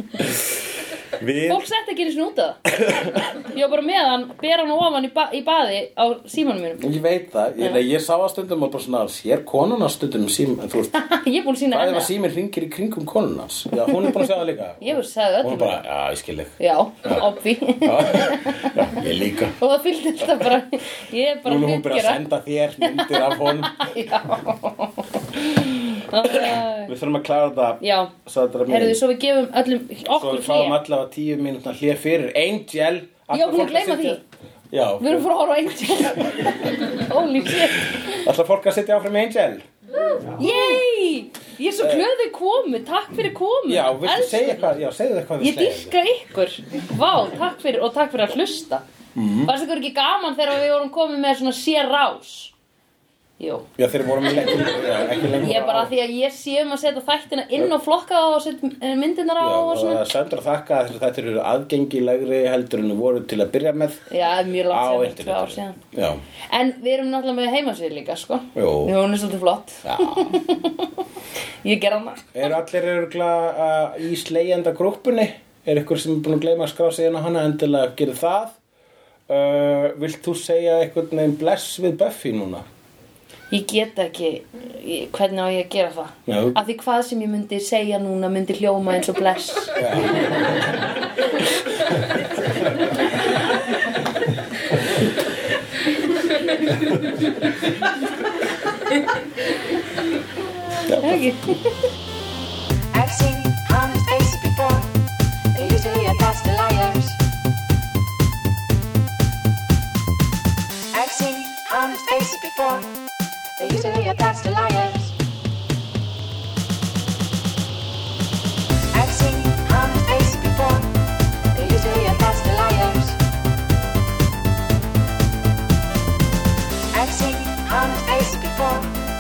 við Fólk sett ekki einu sinni út að það Ég var bara með hann, ber hann ofan í, ba í baði á símanum mínum Ég veit það, ég, ég sá að stundum og bara svona, sér konan að stundum sím, en þú veist, Ég er búin að sína Bæði henni var það. síminn ringir í kringum konun hans Já, hún er búin að segja það líka Ég voru sagði Hún er öllum bara, já, ég skil þig Já, obvi Já, já, ég líka Og það fylgdi þetta bara Ég er bara Núna er hún byrja að senda þér myndir af honum Já, Við þurfum að klára þetta Já. Sandra mín Herðu, svo við gefum öllum Svo okkur við fáum hlýja allavega tíu mínútna hlið fyrir Angel Já, búin að gleyma Já, Við erum frá að horfa á Angel Holy shit alltaf fólk að sitja áfram með Angel Yay! Ég er svo glöðið komu, takk fyrir komu Eh. Já, viltu Elsku- segja eitthvað, já, segðu eitthvað við Ég dýrka ykkur Vá, takk fyrir og takk fyrir að hlusta mm. Mhm. Fannst ykkur ekki gaman þegar við vorum komin með svona sér rás Jó Já, þeir vorum lengur, já, ekki lengur Ég bara á- af því að ég sé um að setja þættina inn og flokka þá og setja eh, myndirnar á Já, og og það svona er söndra þakka að þetta eru aðgengilegri heldur en þau voru til að byrja með Já, mjög á langt sér, tvö ár internetinu. síðan Já, En við erum náttúrulega með heimasvið líka, sko Jú. Jú, hún er svolítið flott já. Ég ger hana Eru allir örgla uh, í slegjenda grúppunni? Er ykkur sem er búin að gleyma að skrá sig inn á hana endilega að gera það? Uh, vilt þú segja eitthvað neginn bless við Buffy núna? Ég get ekki, ég, hvernig á ég að gera það? Já. Af því hvað sem ég myndi segja núna myndi hljóma eins og bless. Ekki. I've seen honest faces before. They usually are past the liars. I've seen honest faces before. They usually are past the liars.